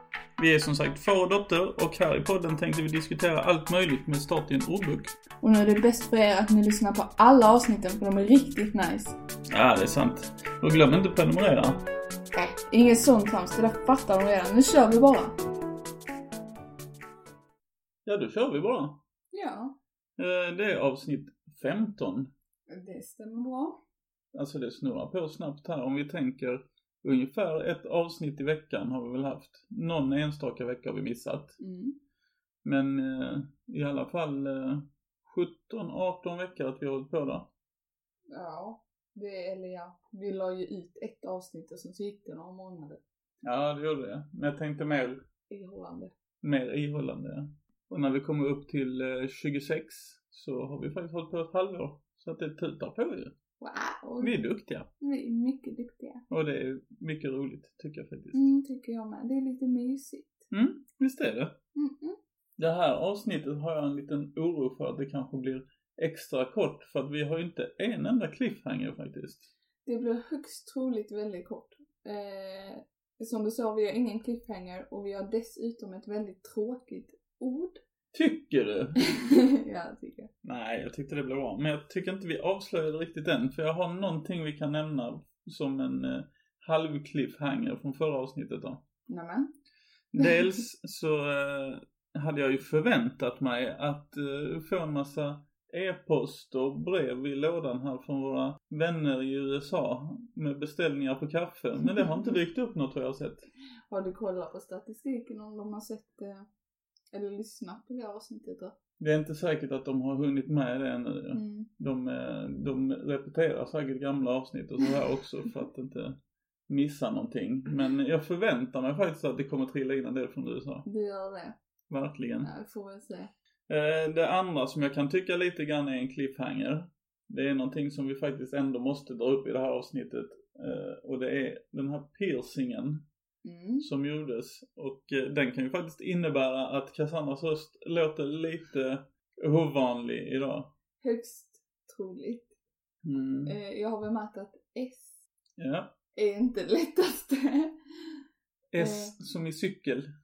Vi är som sagt far och dotter och här i podden tänkte vi diskutera allt möjligt med start i en ordbok. Och nu är det bäst för er att ni lyssnar på alla avsnitten för de är riktigt nice. Ja, det är sant. Och glöm inte att prenumerera. Nej, inget sånt trams, det där fattar de redan. Nu kör vi bara! Ja, då kör vi bara. Ja, Eh, Det är avsnitt 15. det stämmer bra. Alltså det snurrar på snabbt här. Om vi tänker ungefär ett avsnitt i veckan har vi väl haft. Någon enstaka vecka har vi missat. Mm. Men eh, i alla fall eh, 17-18 veckor att vi har hållit på där. Ja, det, eller ja, vi la ju ut ett avsnitt och sen så gick det några månader Ja, det gjorde det. Men jag tänkte mer i Holland. mer ihållande. Och när vi kommer upp till eh, 26 så har vi faktiskt hållit på ett halvår. Så att det tutar på ju. Wow! Vi är duktiga. Vi är mycket duktiga. Och det är mycket roligt tycker jag faktiskt. Mm, tycker jag med. Det är lite mysigt. Mm, visst är det. Mm, mm. Det här avsnittet har jag en liten oro för att det kanske blir extra kort för att vi har ju inte en enda cliffhanger faktiskt. Det blir högst troligt väldigt kort. Eh, som du sa, vi har ingen cliffhanger och vi har dessutom ett väldigt tråkigt ord. Tycker du? ja, tycker jag. Nej, jag tyckte det blev bra. Men jag tycker inte vi avslöjade riktigt än för jag har någonting vi kan nämna som en eh, halv cliffhanger från förra avsnittet då. Nämen. Dels så eh, hade jag ju förväntat mig att eh, få en massa e-post och brev i lådan här från våra vänner i USA med beställningar på kaffe. Men det har inte dykt upp något vad jag har sett. Har du kollat på statistiken om de har sett eh, eller lyssnat på det här avsnittet då? Det är inte säkert att de har hunnit med det ännu. Mm. De, eh, de repeterar säkert gamla avsnitt och så här också för att inte missa någonting. Men jag förväntar mig faktiskt att det kommer trilla in en del från USA. Du gör det? Verkligen. Ja, vi får väl se. Eh, Det andra som jag kan tycka lite grann är en cliffhanger. Det är någonting som vi faktiskt ändå måste dra upp i det här avsnittet. Eh, Och det är den här piercingen Mm. som gjordes. Och eh, den kan ju faktiskt innebära att Cassandras röst låter lite ovanlig idag. Högst troligt. Mm. Eh, jag har väl märkt att S Ja. är inte det lättaste. eh. S som i cykel.